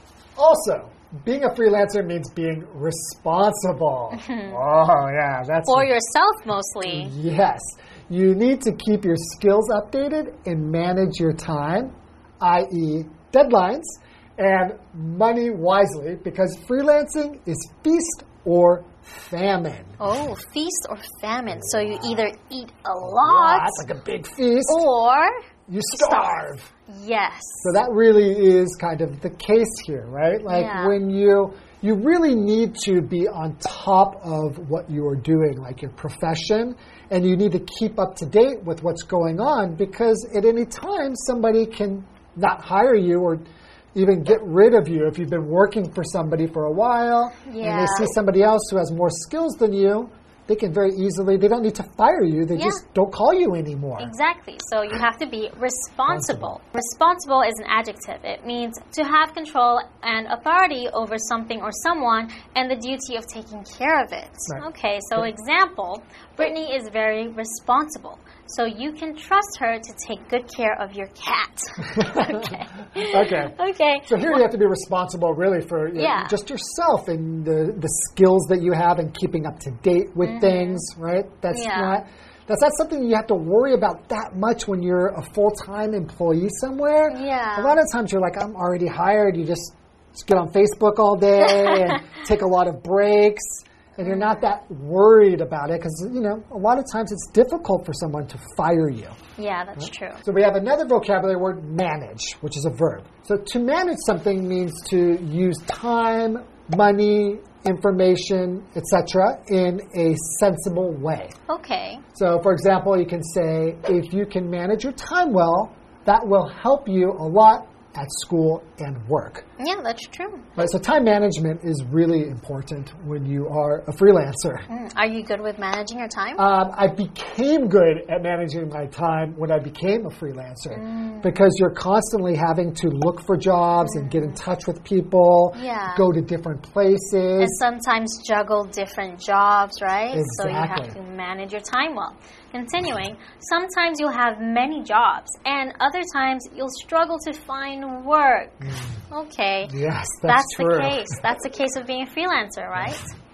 Also, being a freelancer means being responsible. oh, yeah, that's For yourself, mostly. Yes. You need to keep your skills updated and manage your time, i.e., deadlines, and money wisely because freelancing is feast or famine. Oh, feast or famine. So you either eat a lot That's like a big feast. or you starve. yes. So that really is kind of the case here, right? Like Yeah. when you you really need to be on top of what you are doing, like your profession, and you need to keep up to date with what's going on because at any time somebody can not hire you or even get rid of you if you've been working for somebody for a while and they see somebody else who has more skills than you, they can very easily they don't need to fire you, they Yeah. just don't call you anymore. Exactly. So you have to be responsible. Responsible is an adjective. It means to have control and authority over something or someone and the duty of taking care of it. Right. Okay, so example, Brittany is very responsible. So you can trust her to take good care of your cat. okay. Okay. Okay. So here you have to be responsible, really, for you know, Yeah. just yourself and the the skills that you have and keeping up to date with mm-hmm. things, right? That's. Yeah. not that's not something you have to worry about that much when you're a full time employee somewhere. Yeah. A lot of times you're like, I'm already hired. You just just get on Facebook all day and take a lot of breaks. And you're not that worried about it because, you know, a lot of times it's difficult for someone to fire you. Yeah, that's true. So we have another vocabulary word, manage, which is a verb. So to manage something means to use time, money, information, etc., in a sensible way. Okay. So, for example, you can say, if you can manage your time well, that will help you a lot at school and work. Yeah, that's true. Right? So, time management is really important when you are a freelancer. Mm, Are you good with managing your time? Um, I became good at managing my time when I became a freelancer because you're constantly having to look for jobs and get in touch with people, Yeah. go to different places. and sometimes juggle different jobs, right? Exactly. So you have to manage your time well. Continuing, sometimes you'll have many jobs, and other times you'll struggle to find work. Okay. Yes, that's, the true. case. That's the case of being a freelancer, right?